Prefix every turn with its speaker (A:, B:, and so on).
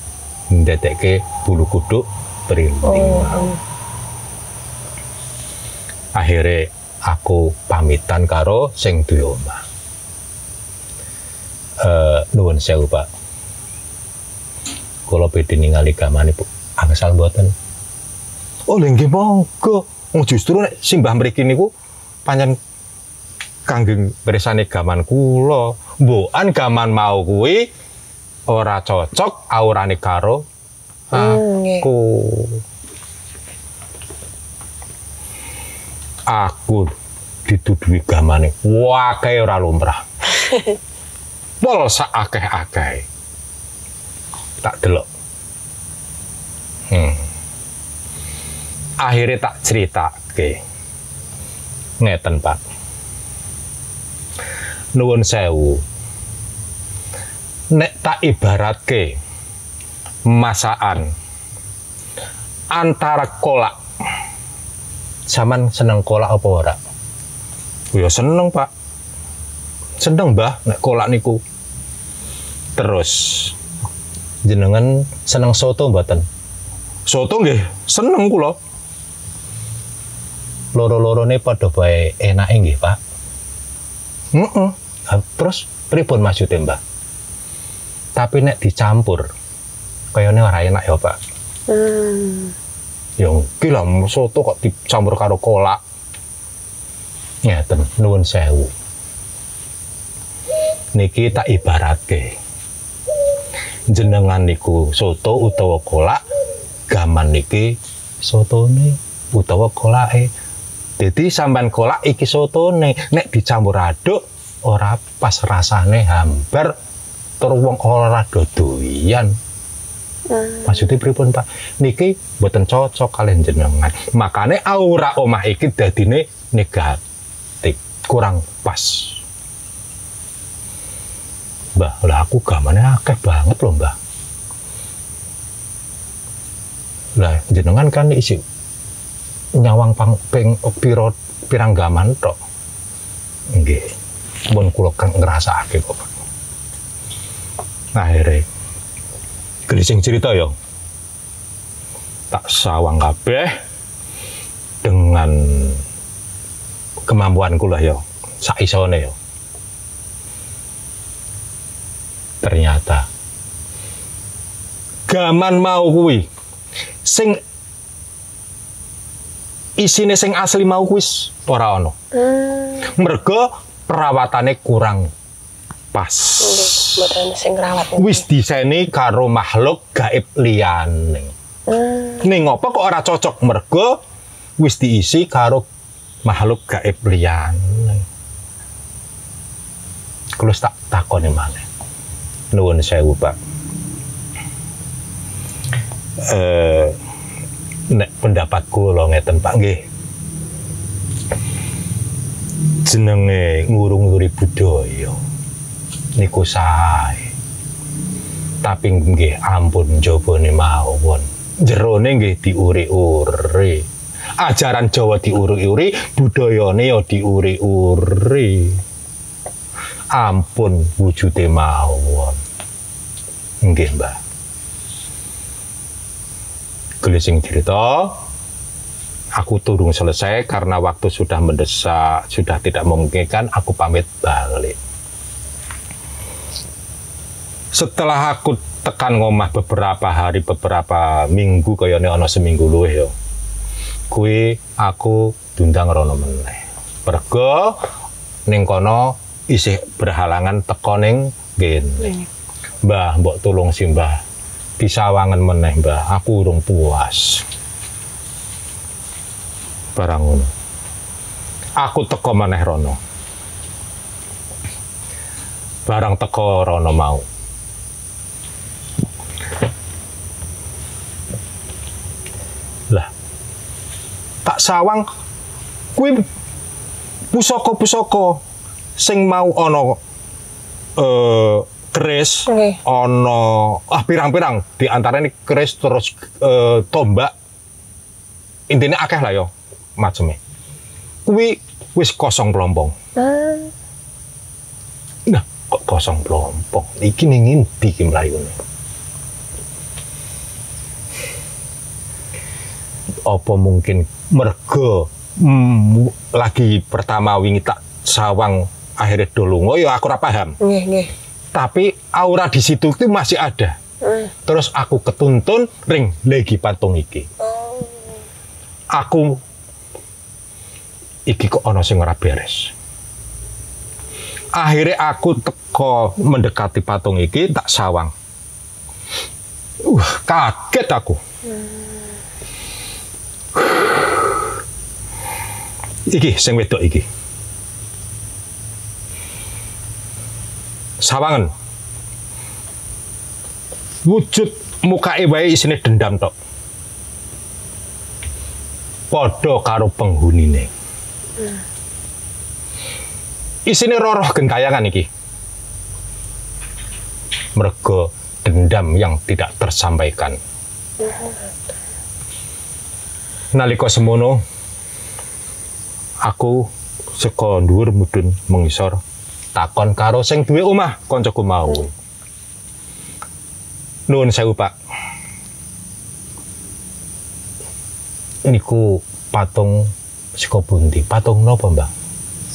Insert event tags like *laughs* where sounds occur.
A: ndetekke bulu kuduk perinting
B: Oh.
A: mau. Akhirnya aku pamitan karo sing duwe omah. Eh nuwun sewu, Pak. Kula badhe ningali gamane, Bu. Angsal mboten. Oh, lha nggih monggo. Wong justru nek simbah mriki niku pancen kangge bersane gaman kula. Mbokan gaman mau kuwi ora cocok aurane karo aku. Aku dituduhi gamane wakai ora lumrah. *laughs* Pol akeh-akeh. Tak delok. Hmm. Akhirnya tak ceritake. Ngeten, Pak. Nuwun sewu. Nek tak ibaratke masakan antara kolak zaman seneng kolak apa ora? Ya seneng, Pak. Seneng, Mbah, nek kolak niku. Terus jenengan seneng soto mboten? Soto nggih, seneng kula. Loro-lorone padha bae enake nggih, Pak. Heeh. Terus pripun maksudnya, Mbah? Tapi nek dicampur kayaknya ora enak ya, Pak.
B: Hmm.
A: Ya lah soto kok dicampur karo kolak. Ngeten, nuwun sewu. Niki tak ibaratke. Jenengan niku soto utawa kolak, gaman niki sotone utawa kolake. Jadi sampean kolak iki sotone, nek dicampur aduk ora pas rasane hambar tur wong do doyan.
B: Hmm.
A: Maksudnya pripun Pak? Niki boten cocok kalian jenengan. Makanya aura omah iki dadine negatif, kurang pas. Mbah, lah aku gamane akeh banget loh, Mbah. Lah jenengan kan isi nyawang pang peng piro pirang gaman tok. Nggih. Mun kula kan ngrasake kok. Akhirnya Gelising cerita ya. Tak sawang kabeh dengan kemampuanku lah ya. Sak isone ya. Ternyata gaman mau kuwi sing isine sing asli mau kuwi ora ono.
B: Hmm.
A: Mergo perawatane kurang pas.
B: Mboten sing ngrawat.
A: wis diseni karo makhluk gaib liyane.
B: Hmm.
A: Ning ngopo kok ora cocok mergo wis diisi karo makhluk gaib liyane. Kulo tak takoni maneh. Nuwun sewu, Pak. Eh nek pendapatku lo ngeten Pak nggih. Jenenge ngurung-nguri budaya niku sae. Tapi nggih ampun jabane mawon. Jerone nggih diuri-uri. Ajaran Jawa diuri-uri, budayane ya diuri-uri. Ampun wujude mawon. Nggih, Mbah. Gelising cerita, aku turung selesai karena waktu sudah mendesak, sudah tidak memungkinkan, aku pamit balik setelah aku tekan ngomah beberapa hari beberapa minggu kayaknya ono seminggu luwih ya kuwi aku diundang rono meneh. Pergo ning kono isih berhalangan teko ning ngene. Mbah mbok tulung si Mbah. Disawangen meneh Mbah. Aku urung puas. Barang ngono. Aku teko meneh rono. Barang teko rono mau sawang kuwi pusaka-pusaka sing mau ana eh keris ana ah pirang-pirang di ini keris terus eh, tombak intinya akeh lah yo maceme kuwi wis kosong plompong.
B: Ah.
A: Nah, kok kosong plompong? Iki ning ngendi iki mlayune? Apa mungkin mergo mm, lagi pertama wingi tak sawang akhirnya dolungo ya aku ora paham.
B: Nggih, nggih.
A: Tapi aura di situ itu masih ada.
B: Ah.
A: Terus aku ketuntun ring lagi patung iki.
B: Oh.
A: Aku iki kok ana sing ora beres. Akhirnya aku teko mendekati patung iki tak sawang. Uh, kaget aku. Iki sing wedok iki. Sawangan. Wujud muka wae isine dendam tok. Padha karo penghunine. Isine roroh gentayangan iki. Mergo dendam yang tidak tersampaikan. Nalika semono aku saka dhuwur mengisor takon karo sing duwe omah kancaku mau. Nuwun sewu, Pak. Niku patung saka pundi? Patung napa, Mbak?